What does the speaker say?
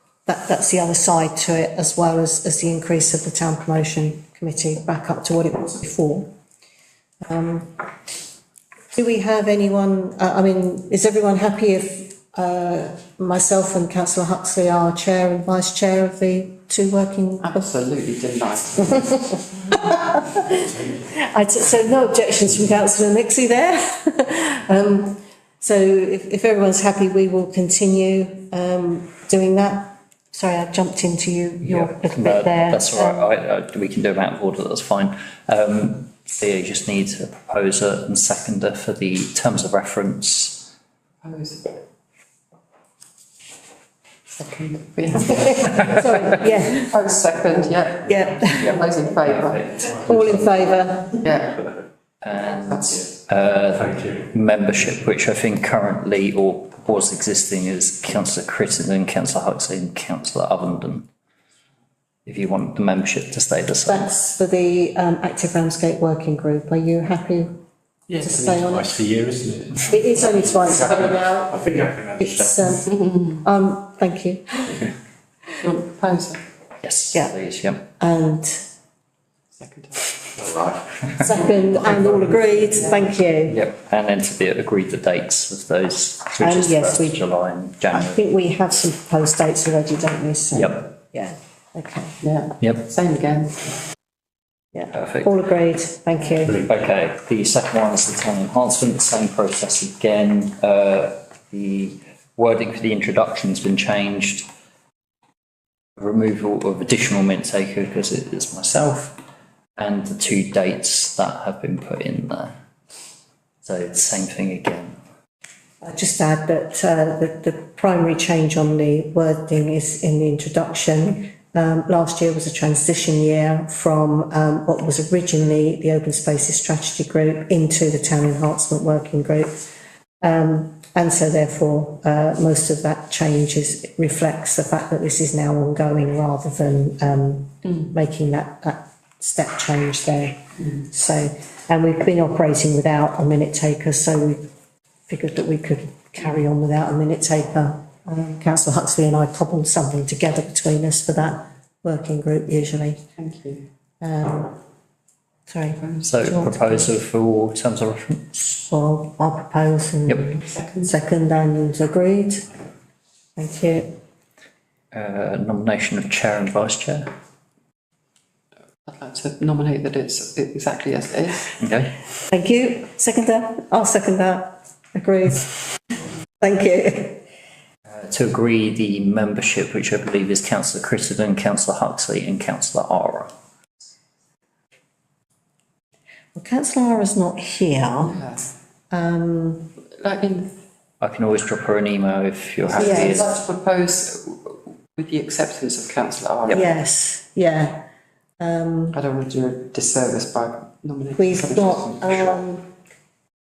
that, that's the other side to it, as well as, as the increase of the town promotion committee back up to what it was before. Um, do we have anyone, uh, I mean, is everyone happy if uh, myself and councillor Huxley are chair and vice chair of the two working? Absolutely delighted. I t- so no objections from councillor Nixie there. um, so if, if everyone's happy, we will continue um, doing that. Sorry, I jumped into you, your little No, bit there. That's all right, I, I, we can do them out of order, that's fine. Um, Theo just needs a proposer and seconder for the terms of reference. Second, yeah. Um, Sorry, yeah, Oh, second, yeah. yeah. All those in favour? All in favour? Yeah. And, That's uh, membership, which I think currently or was existing is councillor Crittenden, councillor Huxley and councillor Ovenden. If you want the membership to stay the same. That's for the um, Active Ramsgate Working Group. Are you happy? Yeah, to stay on it. Twice a year, isn't it? It is only twice. coming out, I think I can It's, um, understand. um, thank you. your proposer, Yes, Yeah. please, yeah. And second. second, and all agreed, thank you. Yep, and then to the, agree the dates of those, Um, which is yes, first we- of July and I January. think we have some proposed dates already, don't we? So- Yep, Yeah, okay, Yeah, yep, same again. yeah. perfect. All agreed, thank you. Okay, the second one is the town enhancement, same process again. Uh, the wording for the introduction's been changed. Removal of additional mint taker because it is myself, and the two dates that have been put in there. So same thing again. I'll just add that uh, the, the primary change on the wording is in the introduction. Um, last year was a transition year from um, what was originally the Open Spaces Strategy Group into the Town Enhancement Working Group. Um, and so therefore, uh, most of that change is, reflects the fact that this is now ongoing rather than um, making that, that step change there. So, and we've been operating without a minute taker, so we've figured that we could carry on without a minute taker. Um, Councillor Huxley and I cobbled something together between us for that working group usually. Thank you. Sorry, So Do you want to- proposal for terms of reference? so I'll propose and Yep. Second, second and agreed. Thank you. Uh, nomination of chair and vice chair. I'd like to nominate that it's exactly as it is. Okay. Thank you. Second that? I'll second that. Agreed. Thank you. Uh, to agree the membership, which I believe is councillor Crittenden, councillor Huxley and councillor Ara. Well, councillor Ara's not here. Yeah. Um, Like in, I can always drop her an email if you're happy. I'd Yes. like to propose with the acceptance of councillor Ara. Yes, yeah. I don't want to do a disservice by nominating. We've somebody got, who's not um,